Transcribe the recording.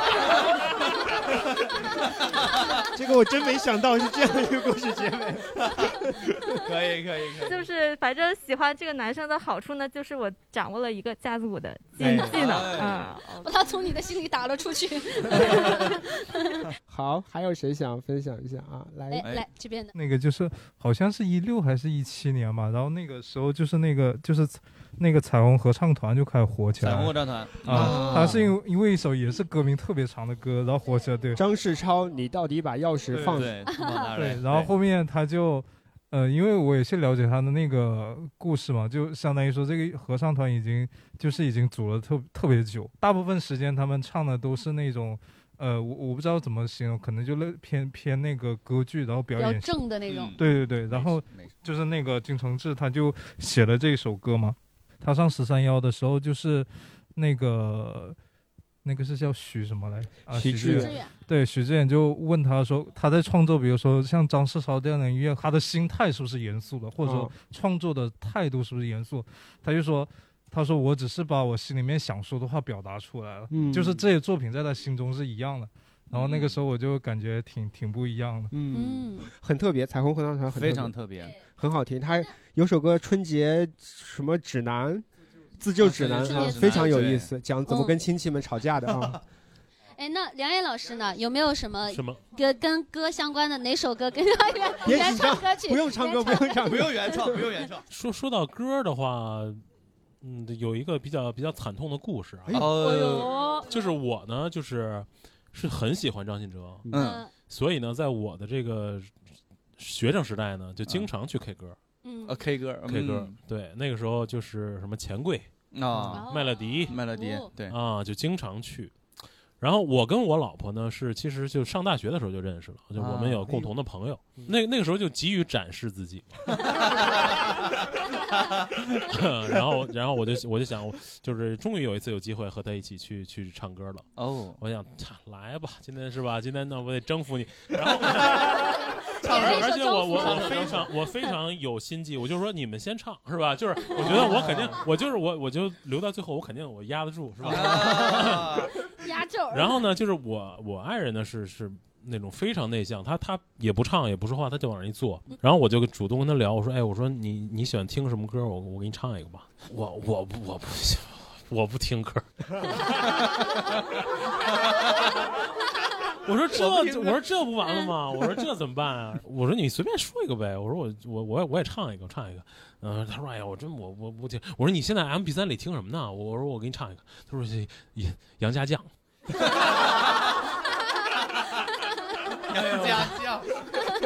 这个我真没想哦到是这样一个故事结尾。可以可以可以。就是反正喜欢这个男生的好处呢，就是我掌握了一个架子鼓的技哎技能，嗯。把他从你的心里打了出去。好，还有谁想分享一下啊？来哎来这边的那个就是好像是一六还是一七年吧，然后那个时候就是那个就是那个彩虹合唱团就开始火起来了。彩虹合唱团啊啊，它是因为因为一首也是歌名特别长的歌，然后火起来。对，张世超，你到底把钥匙放对放哪儿对了，然后后面他就，呃，因为我也是了解他的那个故事嘛，就相当于说这个合唱团已经就是已经组了特特别久，大部分时间他们唱的都是那种，呃，我我不知道怎么形容，可能就类偏偏那个歌剧，然后表比较演正的那种嗯对对对，然后就是那个金承志他就写了这首歌嘛，他上十三幺的时候就是那个。那个是叫许什么来？啊，许许志远远对，许志远就问他说，他在创作，比如说像张世超这样的音乐，他的心态是不是严肃的，或者说嗯创作的态度是不是严肃？他就说，他说我只是把我心里面想说的话表达出来了，嗯就是这些作品在他心中是一样的。然后那个时候我就感觉挺挺不一样的，嗯，很特别，彩虹合唱团很非常特别，很好听。他有首歌《春节什么指南》，自救指南自救啊指，南嗯非常有对意思，讲怎么跟亲戚们吵架 的啊。哎，那梁野老师呢？有没有什么什么跟跟歌相关的哪首歌跟 原别原紧唱张歌曲？不用唱歌原不用唱歌不用原唱不用原唱。说说到歌的话，嗯，有一个比较比较惨痛的故事啊，哎呦哎呦就是我呢，就是是很喜欢张信哲，嗯，所以呢，在我的这个学生时代呢，就经常去 K 歌。嗯啊，K 歌 K 歌嗯，对，那个时候就是什么钱柜啊麦乐迪，麦乐迪对啊，就经常去。然后我跟我老婆呢是，其实就上大学的时候就认识了，就我们有共同的朋友。那那个时候就急于展示自己， 然后然后我就我就想，就是终于有一次有机会和她一起去去唱歌了。哦，我想擦来吧，今天是吧？今天那我得征 服你。然后唱首而且我我唱首我非 常我非常有心计，我就说你们先唱是吧？就是我觉得我肯定我就是我我就留到最后，我肯定我压得住是吧？压轴。 然后 呢，就是我我爱人呢是是那种非常内向，他他也不唱也不说话，他就往那儿一坐。然后我就主动跟他聊，我说哎，我说你你喜欢听什么歌？我我给你唱一个吧。 我我不我不 喜欢我不听歌。我说这我不听歌我说这不完了吗？嗯我说这怎么办啊？ 我说你随便说一个呗。我说我我我也我也唱一个，我唱一个。嗯、他说哎呀，我真我我不听。我说你现在 M P 三里听什么呢？我我说我给你唱一个。他说这杨杨家 将。哎杨家将，